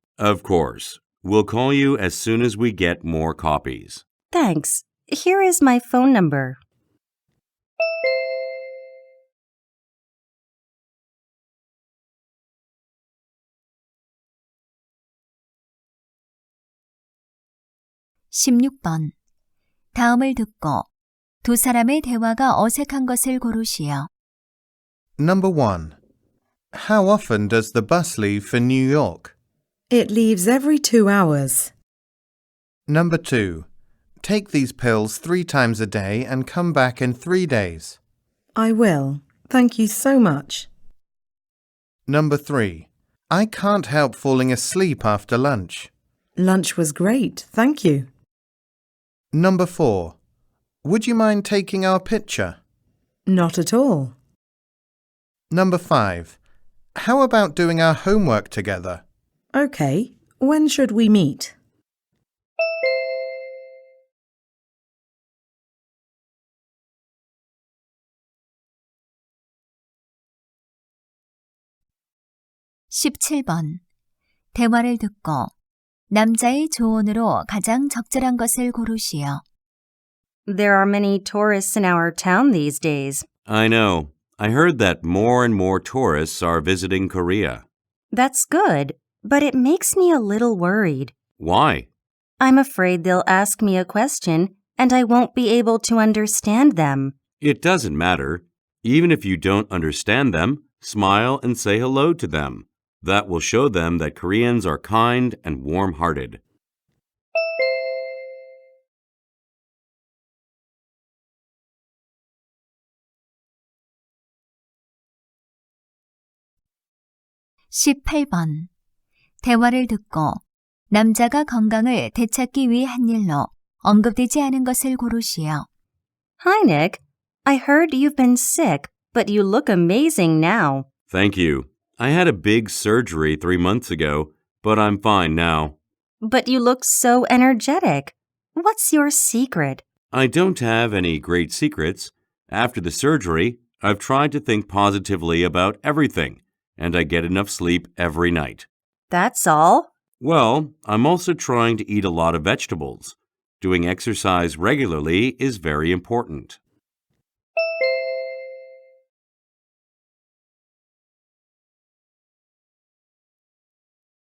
Of course. We'll call you as soon as we get more copies. Thanks. Here is my phone number. 16번. 다음을 듣고 두 사람의 대화가 어색한 것을 고르시오. Number 1. How often does the bus leave for New York? It leaves every two hours. Number 2. Take these pills three times a day and come back in three days. I will. Thank you so much. Number 3. I can't help falling asleep after lunch. Lunch was great. Thank you. Number four. Would you mind taking our picture? Not at all. Number five. How about doing our homework together? OK. When should we meet? Seventeen. 대화를 듣고 남자의 조언으로 가장 적절한 것을 고르시오. There are many tourists in our town these days. I know. I heard that more and more tourists are visiting Korea. That's good, but it makes me a little worried. Why? I'm afraid they'll ask me a question and I won't be able to understand them. It doesn't matter. Even if you don't understand them, smile and say hello to them. That will show them that Koreans are kind and warm hearted. (18번) 대화를 듣고 남자가 건강을 되찾기 위해 한 일로 언급되지 않은 것을 고르시오. Hi, Nick. I heard you've been sick, but you look amazing now. Thank you. I had a big surgery three months ago, but I'm fine now. But you look so energetic. What's your secret? I don't have any great secrets. After the surgery, I've tried to think positively about everything, and I get enough sleep every night. That's all? Well, I'm also trying to eat a lot of vegetables. Doing exercise regularly is very important.